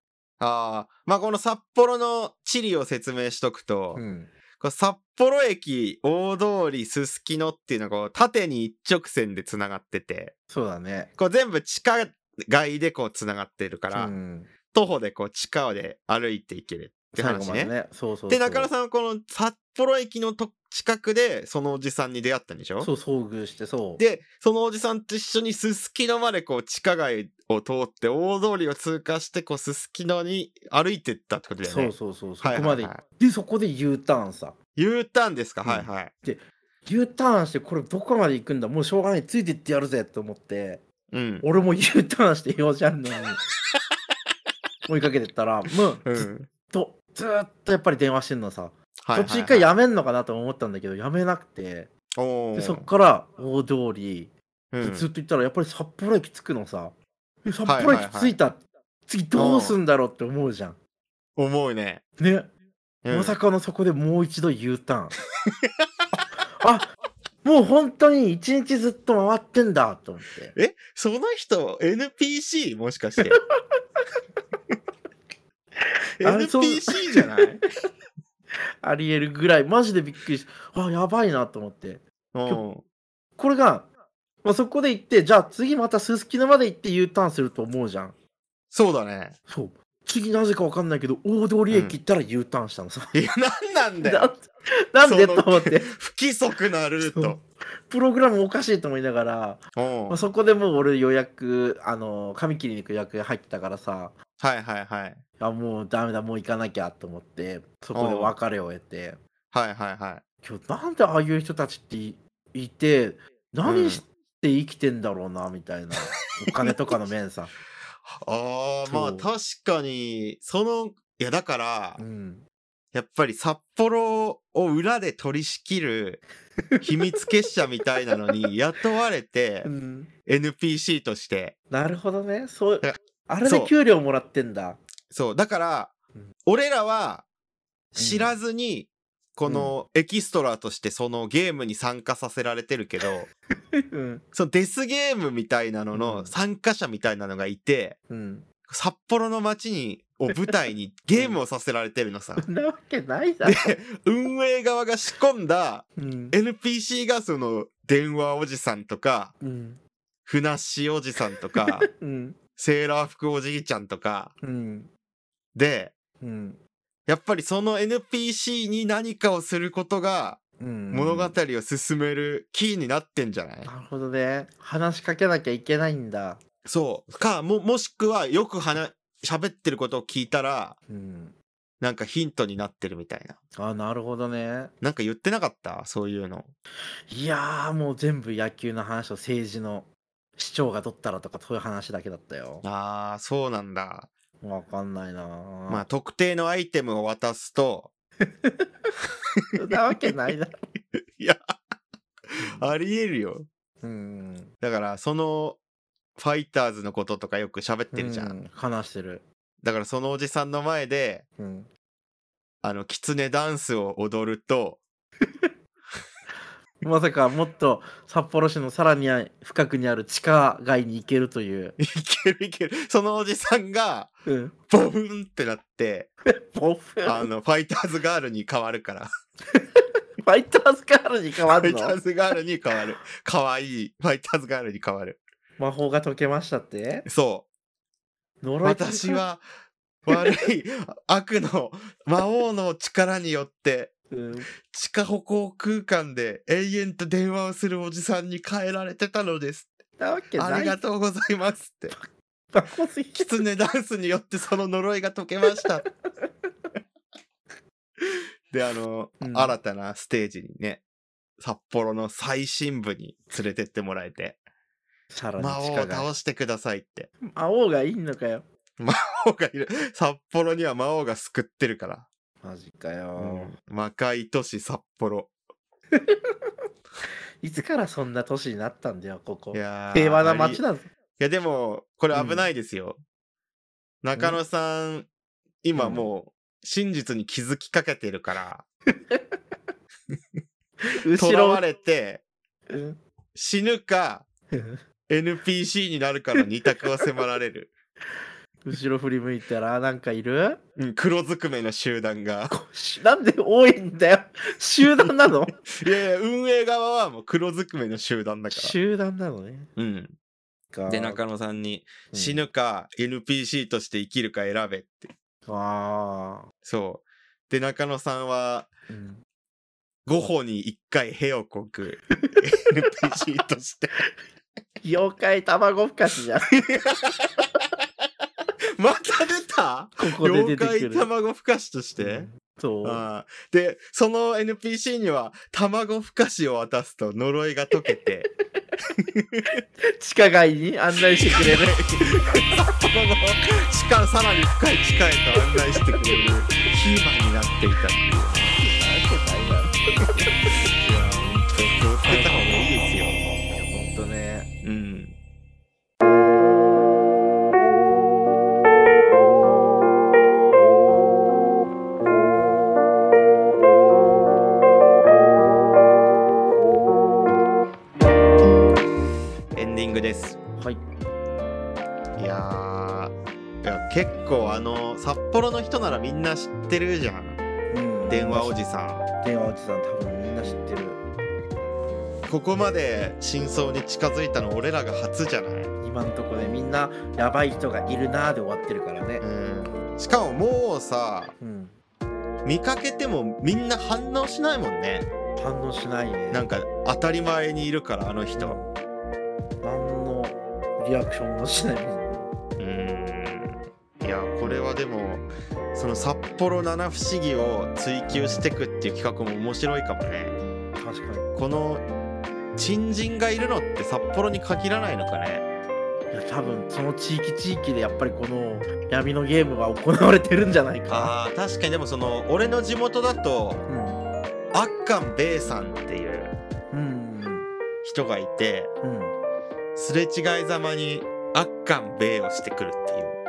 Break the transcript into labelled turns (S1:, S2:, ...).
S1: ああまあこの札幌の地理を説明しとくと、
S2: うん
S1: こう札幌駅大通りすすきのっていうのがこう縦に一直線でつながってて
S2: そうだね
S1: こう全部地下街でこうつながってるから、
S2: うん
S1: 徒歩でこう地下で歩いていけるって話ね。
S2: 最後までねそうそうそう
S1: で中野さんはこの札幌駅のと近くでそのおじさんに出会ったんでしょ
S2: そう遭遇してそう
S1: でそのおじさんと一緒にすすきのまでこう地下街を通って大通りを通過してこうすすきのに歩いてったってことだよね。
S2: そうそうそうそ
S1: はいは
S2: こま
S1: い
S2: で
S1: は
S2: 行っ
S1: い、
S2: てそこで U ターンさ
S1: U ターンですか、
S2: うん
S1: はいはい。
S2: U ターンしてこれどこまで行くんだもうしょうがないついてってやるぜと思って
S1: うん。
S2: 俺も U ターンして用事あるのに 追いかけてったらもう
S1: う
S2: ずっ
S1: ん。
S2: とずーっとやっぱり電話してんのさ
S1: はいはいは
S2: 途
S1: い
S2: 中一回やめんのかなと思ったんだけどやめなくて
S1: おー
S2: でそっから大通り
S1: う
S2: で
S1: ん
S2: ずっと行ったらやっぱり札幌駅着くのさえ札
S1: はい
S2: 幌
S1: はいはい
S2: 駅着いた次どうすんだろうって思うじゃん
S1: 思うね。
S2: ね
S1: うん
S2: まさかのそこでもう一度 U ターンあもう本当に一日ずっと回ってんだと思って
S1: えその人 NPC もしかして
S2: あれそう
S1: NPC じゃ ない
S2: ありえるぐらいマジでびっくりしたあやばいなと思って
S1: うん
S2: これが、まあ、そこで行ってじゃあ次またすすきのまで行って U ターンすると思うじゃん
S1: そうだね。
S2: そう次なぜかわかんないけど大通り駅行ったら U ターンしたのさ、
S1: いや、なんなんだ
S2: な
S1: よ。
S2: んなんで
S1: そ
S2: と
S1: の
S2: 思って
S1: 不規則なルー
S2: そう
S1: ト。
S2: プログラムおかしいと思いながら、
S1: うん
S2: まあ、そこでもう俺予約あの髪切りに行く予約入ってたからさ
S1: はいはいはい。
S2: あもうダメだもう行かなきゃと思ってそこで別れを得て
S1: はいはいはい。
S2: 今日なんでああいう人たちっていいて何して生きてんだろうなみたい な、お金とかの面さ、
S1: ああ、まあ
S2: そう
S1: 確かに、その、いやだから
S2: う、ん、
S1: やっぱり札幌を裏で取り仕切る秘密結社みたいなの に雇われて
S2: う、ん
S1: NPC として。
S2: なるほどねそう
S1: だか
S2: あれ
S1: そ
S2: で
S1: う
S2: 給料もらってんだ
S1: そう、だから
S2: うん、
S1: 俺らは知らずに、このエキストラとしてそのゲームに参加させられてるけど、
S2: うん、
S1: そのデスゲームみたいなの
S2: う
S1: の
S2: ん
S1: 参加者みたいなのがいて、
S2: うん、
S1: 札幌の街に、を舞台にゲームをさせられてるのさ。
S2: そんなわけないだろ、
S1: 運営側が仕込んだ
S2: うん、
S1: NPC がその電話おじさんとか、
S2: うん
S1: ふなっしーおじさんと か、
S2: うん
S1: セーラー服おじいちゃんとか、
S2: うん
S1: で、
S2: うん
S1: やっぱりその NPC に何かをすることが
S2: うん
S1: 物語を進めるキーになってんじゃない、
S2: なるほどね。話しかけなきゃいけないんだ。
S1: そう。か、も、もしくはよく話、喋ってることを聞いたら、
S2: うん。
S1: なんかヒントになってるみたいな。
S2: あ、なるほどね。
S1: なんか言ってなかったそういうの。
S2: いやー、もう全部野球の話と政治の市長が取ったらとかそういう話だけだったよ。
S1: ああ、そうなんだ。
S2: わかんないなー。
S1: まあ、特定のアイテムを渡すと、
S2: そんなわけないだろ。
S1: ありえるよ。
S2: うん。
S1: だから、その、ファイターズのこととかよく喋ってるじゃん。
S2: うん話してる。
S1: だから、そのおじさんの前で、
S2: うん。
S1: あの、狐ダンスを踊ると、
S2: まさかもっと札幌市のさらに深くにある地下街に行けるという。
S1: いけるいける。そのおじさんが、
S2: うん。
S1: ボフンってなって、
S2: ボフ
S1: あ
S2: フ
S1: の、ファイターズガールに変わる から。
S2: ァイターズカールに変
S1: フ
S2: わ
S1: ァ
S2: る
S1: イタ
S2: の
S1: ーズガールに変わる。可愛いファイターズガールに変わる。
S2: 魔法が解けましたって
S1: そ
S2: 呪
S1: う。
S2: い解けまし
S1: 私
S2: た
S1: は、悪い、悪の、魔王の力によって、
S2: うん
S1: 地下歩行空間で永遠と電話をするおじさんに変えられてたのです。
S2: なわけない
S1: ありがとうございますって。
S2: バカすぎ
S1: キ ツネダンスによってその呪いが解けました。で、あの、
S2: うん
S1: 新たなステージにね、札幌の最深部に連れてってもらえて、
S2: さらに
S1: 魔王を
S2: 地下が。
S1: 倒してくださいって。
S2: 魔王がいんのかよ。
S1: 魔王がいる。札幌には魔王が救ってるから。
S2: マジか
S1: う
S2: よ、
S1: ん、魔界都市札幌。
S2: いつからそんな都市になったんだよ、ここ
S1: い。やー
S2: 平和な
S1: あり
S2: 街だぞ。
S1: いやでもこれ
S2: うん
S1: 危ないですよ、中野さん今もう真実に気づきかけてるから
S2: 後
S1: 囚わ
S2: ろ。
S1: れて
S2: うん
S1: 死ぬか NPC になるかの二択を迫られ る、
S2: 後ろ振り向いたら、なんかいる
S1: うん、黒ずくめの集団が
S2: こしなんで多いんだよ。集団なの
S1: いやいや運営側はもう黒ずくめの集団だか
S2: 集団なのね。
S1: ら、うん、で中野さんに
S2: うん
S1: 死ぬか NPC として生きるか選べって
S2: ああ。
S1: そうで中野さんは
S2: うん
S1: 5歩に1回屁をこ く NPC として
S2: 妖怪卵ふかしじ ゃん。こ
S1: また出た
S2: こで出
S1: 妖
S2: てく
S1: 怪
S2: る。
S1: 卵ふかしとして、
S2: そう。
S1: ああでその NPC には卵ふかしを渡すと呪いが解けて
S2: 地下街に案内してくれ
S1: こ
S2: る。
S1: の地下さらに深い地下へと案内してくれるヒーマンになっていたっていういや本当気をつけた方がいいですよ
S2: ほんとね。
S1: うんエンディングです
S2: はい。
S1: いやーいや結構あの札幌の人ならみんな知ってるじゃん
S2: うん
S1: 電話おじさん
S2: 電話おじさん多分みんな知ってる。
S1: ここまで真相に近づいたの俺らが初じゃない
S2: 今んとこでみんなやばい人がいるなーで終わってるからね。
S1: うんしかももうさ
S2: うん。
S1: 見かけてもみんな反応しないもんね
S2: 反応しないね。
S1: なんか当たり前にいるからあの人
S2: 何のリアクションもしないみんな
S1: うーんいやこれはでもその札幌七不思議を追求してくっていう企画も面白いかもね
S2: 確かに
S1: この珍人がいるのって札幌に限らないのかね
S2: いや多分その地域地域でやっぱりこの闇のゲームが行われてるんじゃないか
S1: あー確かにでもその俺の地元だと
S2: うん
S1: アッカンベイさんっていう
S2: うん
S1: 人がいて
S2: うん
S1: すれ違いざまにアッカンベイをしてくるっていう